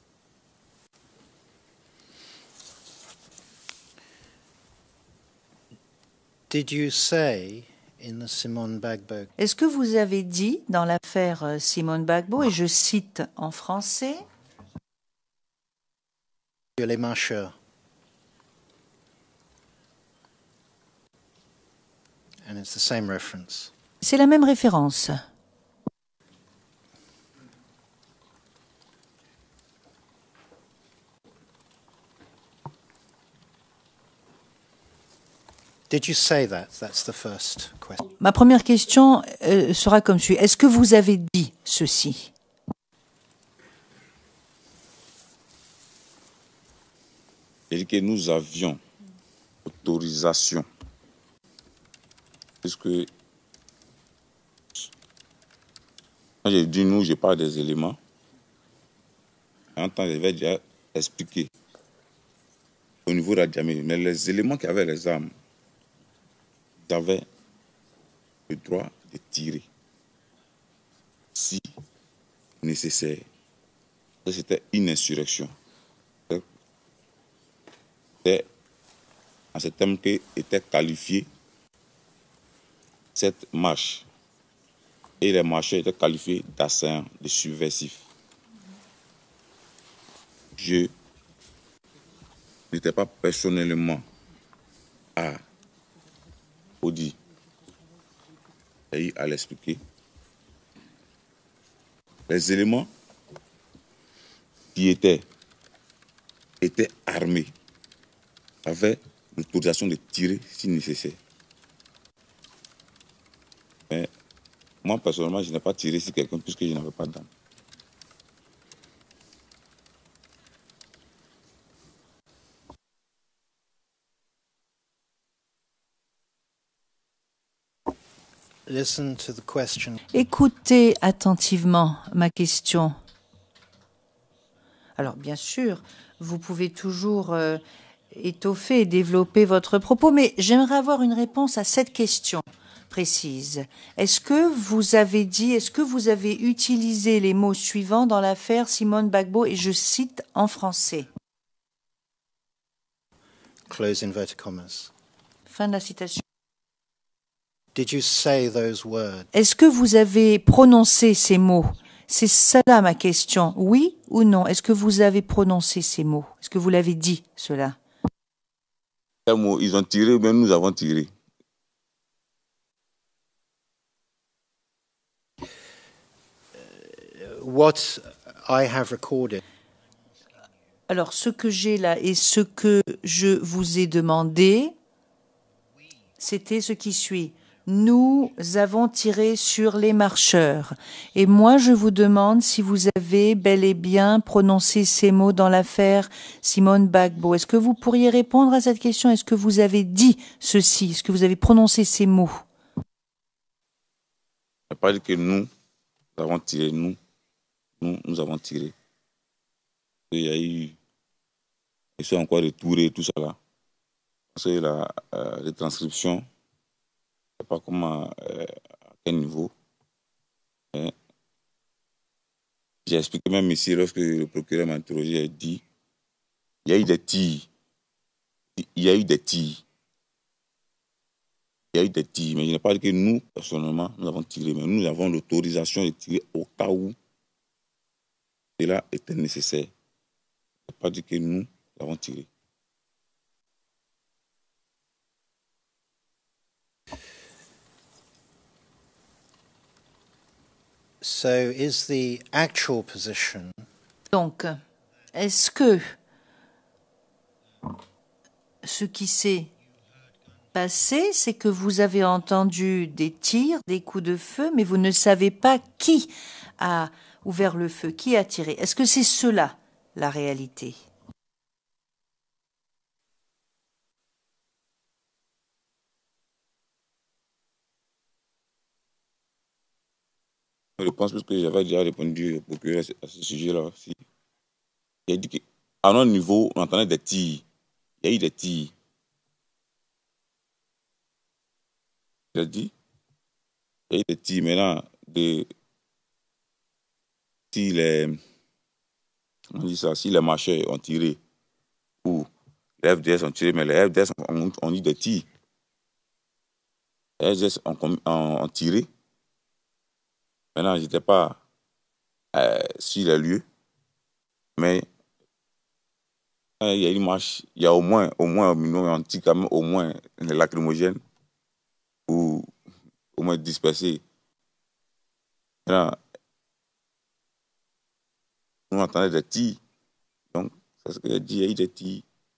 Did you say in the Simone Bagbo? Est-ce que vous avez dit dans l'affaire euh, Simone Bagbo, et je cite en français, les marcheurs. C'est la même référence. Did you say that? That's the first question. Ma première question euh, sera comme suit. Est-ce que vous avez dit ceci? Dit que nous avions autorisation. Puisque quand j'ai dit nous, je parle des éléments. En temps, je vais déjà expliquer au niveau de la diamètre. Mais les éléments qui avaient les armes, ils avaient le droit de tirer si nécessaire. C'était une insurrection. C'était en ce terme que était qualifiée cette marche. Et les marcheurs étaient qualifiés d'assaillants, de subversifs. Je n'étais pas personnellement à Audi et à l'expliquer. Les éléments qui étaient, étaient armés avaient l'autorisation de tirer si nécessaire. Mais moi, personnellement, je n'ai pas tiré sur quelqu'un puisque je n'avais pas d'arme. Listen to the question. Écoutez attentivement ma question. Alors, bien sûr, vous pouvez toujours euh, étoffer et développer votre propos, mais j'aimerais avoir une réponse à cette question précise. Est-ce que vous avez dit, est-ce que vous avez utilisé les mots suivants dans l'affaire Simone Bagbo, et je cite en français? Close inverted commas. Fin de la citation. Did you say those words? Est-ce que vous avez prononcé ces mots? C'est cela ma question. Oui ou non? Est-ce que vous avez prononcé ces mots? Est-ce que vous l'avez dit, cela? Ils ont tiré, mais nous avons tiré. What I have recorded Alors, ce que j'ai là et ce que je vous ai demandé, c'était ce qui suit. Nous avons tiré sur les marcheurs. Et moi, je vous demande si vous avez bel et bien prononcé ces mots dans l'affaire Simone Bagbo. Est-ce que vous pourriez répondre à cette question? Est-ce que vous avez dit ceci? Est-ce que vous avez prononcé ces mots? Je pas dit que nous avons tiré, nous. Nous, avons tiré. Il y a eu. Ils sont encore retourés et tout ça là. Parce que la euh, retranscription, sais pas comment, euh, à quel niveau. J'ai expliqué même ici, lorsque le procureur m'a interrogé, il a dit il y a eu des tirs. Il y a eu des tirs. Il y a eu des tirs, mais je n'ai pas dit que nous, personnellement, nous avons tiré, mais nous avons l'autorisation de tirer au cas où cela était nécessaire. Je n'ai pas dit que nous avons tiré. So, is the actual position Donc, est-ce que ce qui s'est passé, c'est que vous avez entendu des tirs, des coups de feu, mais vous ne savez pas qui a ouvert le feu, qui a tiré? Est-ce que c'est cela, la réalité? Je pense que j'avais déjà répondu au procureur à ce sujet-là. Il a dit qu'à notre niveau, on entendait des tirs. Il y a eu des tirs. A dit, il y a eu des tirs maintenant de si les on dit ça, si les marcheurs ont tiré ou les FDS ont tiré, mais les FDS ont, ont eu des tirs. Les FDS ont tiré. Maintenant, je n'étais pas euh, sur les lieux, mais il y a une marche, il y a au moins, au moins, au minimum, on au moins les lacrymogènes ou au moins dispersés. Maintenant, nous entendons des tirs. Donc, c'est ce que j'ai dit, il y a eu des tirs